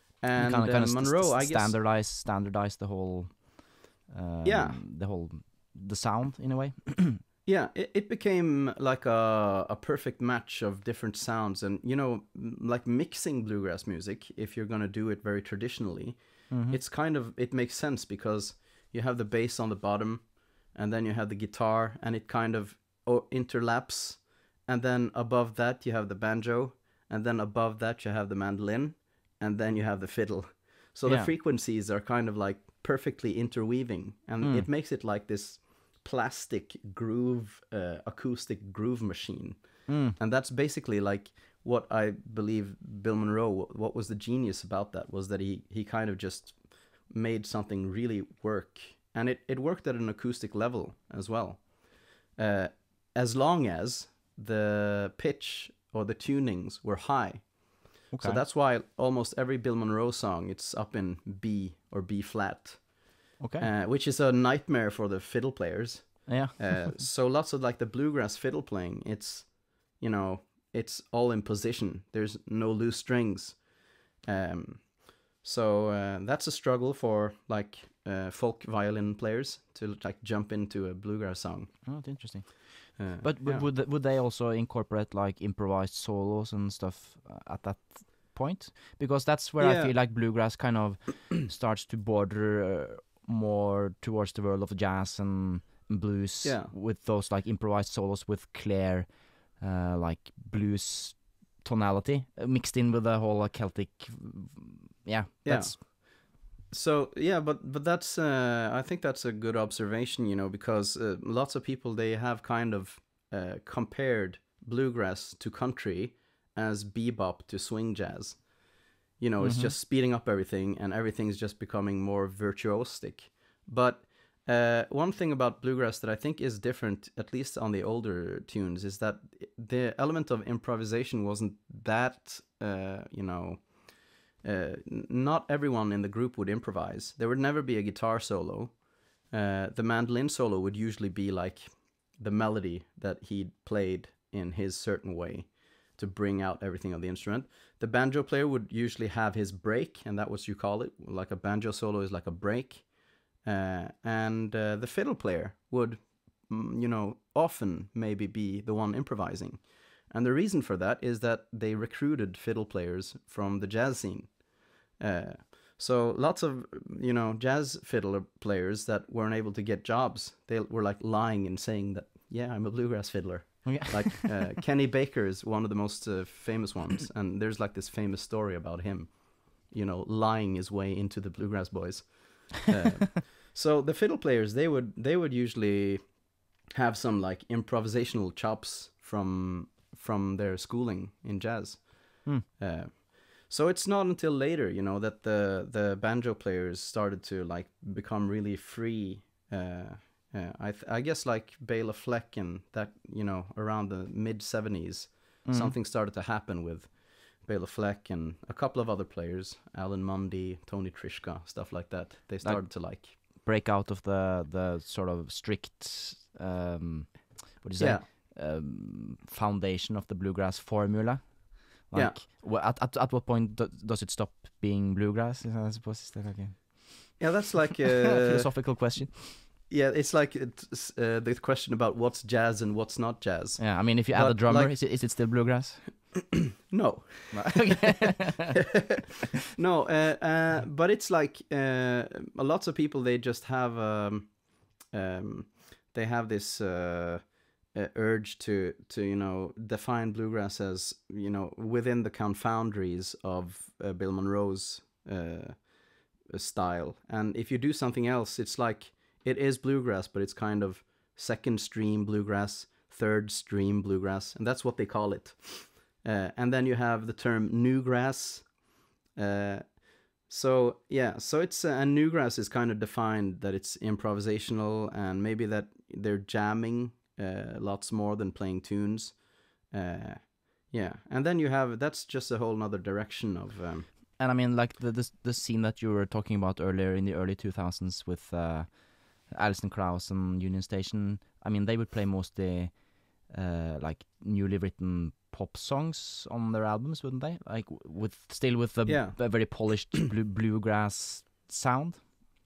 And kind of, kind uh, of Monroe, I guess. standardize standardize the whole. Um, Yeah. The whole the sound in a way. Yeah, it, it became like a, a perfect match of different sounds. And, you know, like mixing bluegrass music, if you're going to do it very traditionally, Mm-hmm. it's kind of, it makes sense because you have the bass on the bottom and then you have the guitar and it kind of interlaps. And then above that, you have the banjo. And then above that, you have the mandolin. And then you have the fiddle. So the frequencies are kind of like perfectly interweaving. And Mm. it makes it like this plastic groove, uh, acoustic groove machine. Mm. And that's basically like what I believe Bill Monroe, what was the genius about that was that he, he kind of just made something really work. And it, it worked at an acoustic level as well. Uh, as long as the pitch or the tunings were high. Okay. So that's why almost every Bill Monroe song, it's up in B or B flat, okay. uh, which is a nightmare for the fiddle players. yeah. Uh, so lots of like the bluegrass fiddle playing, it's, you know, it's all in position. There's no loose strings. Um, so uh, that's a struggle for like uh, folk violin players to like jump into a bluegrass song. oh, that's interesting. Uh, But yeah. would th- would they also incorporate like improvised solos and stuff uh, at that point? Because that's where I feel like bluegrass kind of starts to border uh, more towards the world of jazz and blues. Yeah. With those like improvised solos with clear, uh, like blues tonality uh, mixed in with the whole Celtic. Yeah. Yeah. That's So yeah, but but that's uh, I think that's a good observation, you know, because uh, lots of people they have kind of uh, compared bluegrass to country as bebop to swing jazz. You know, it's just speeding up everything, and everything's just becoming more virtuosic. But uh, one thing about bluegrass that I think is different, at least on the older tunes, is that the element of improvisation wasn't that, uh, you know, uh, not everyone in the group would improvise. There would never be a guitar solo. Uh, the mandolin solo would usually be like the melody that he played in his certain way to bring out everything on the instrument. The banjo player would usually have his break, and that was you call it. Like a banjo solo is like a break. Uh, and uh, the fiddle player would, mm, you know, often maybe be the one improvising. And the reason for that is that they recruited fiddle players from the jazz scene. Uh, so lots of you know jazz fiddle players that weren't able to get jobs, they were like lying and saying that yeah I'm a bluegrass fiddler. Yeah. Like uh, Kenny Baker is one of the most uh, famous ones, and there's like this famous story about him, you know, lying his way into the bluegrass boys. Uh, so the fiddle players they would they would usually have some like improvisational chops from from their schooling in jazz. Hmm. Uh, so it's not until later, you know, that the the banjo players started to like become really free. Uh, uh, I th- I guess like Bela Fleck and that, you know, around the mid '70s, Mm. something started to happen with Bela Fleck and a couple of other players, Alan Munde, Tony Trischka, stuff like that. They started to like break out of the the sort of strict um, what do you say Yeah. Um, foundation of the bluegrass formula. Yeah. Like, wha- at, at at what point do, does it stop being bluegrass? I suppose is that like a Yeah, that's like a philosophical question. yeah, it's like it's, uh, the question about what's jazz and what's not jazz. Yeah, I mean, if you add a drummer, like- is it is it still bluegrass? No, no, uh, uh, but it's like uh, lots of people they just have um, um, they have this uh, urge to to you know define bluegrass as you know within the confounderies of uh, Bill Monroe's uh, style, and if you do something else, it's like it is bluegrass, but it's kind of second stream bluegrass, third stream bluegrass, and that's what they call it. Uh, and then you have the term newgrass. Uh, so yeah, so it's uh, and newgrass is kind of defined that it's improvisational and maybe that they're jamming uh, lots more than playing tunes. Uh, yeah, and then you have that's just a whole nother direction of um, And I mean, like the the, the scene that you were talking about earlier in the early 2000s with uh, Alison Krauss and Union Station. I mean, they would play mostly uh, like newly written pop songs on their albums, wouldn't they? Like with still with the Yeah. a very polished blue, bluegrass sound.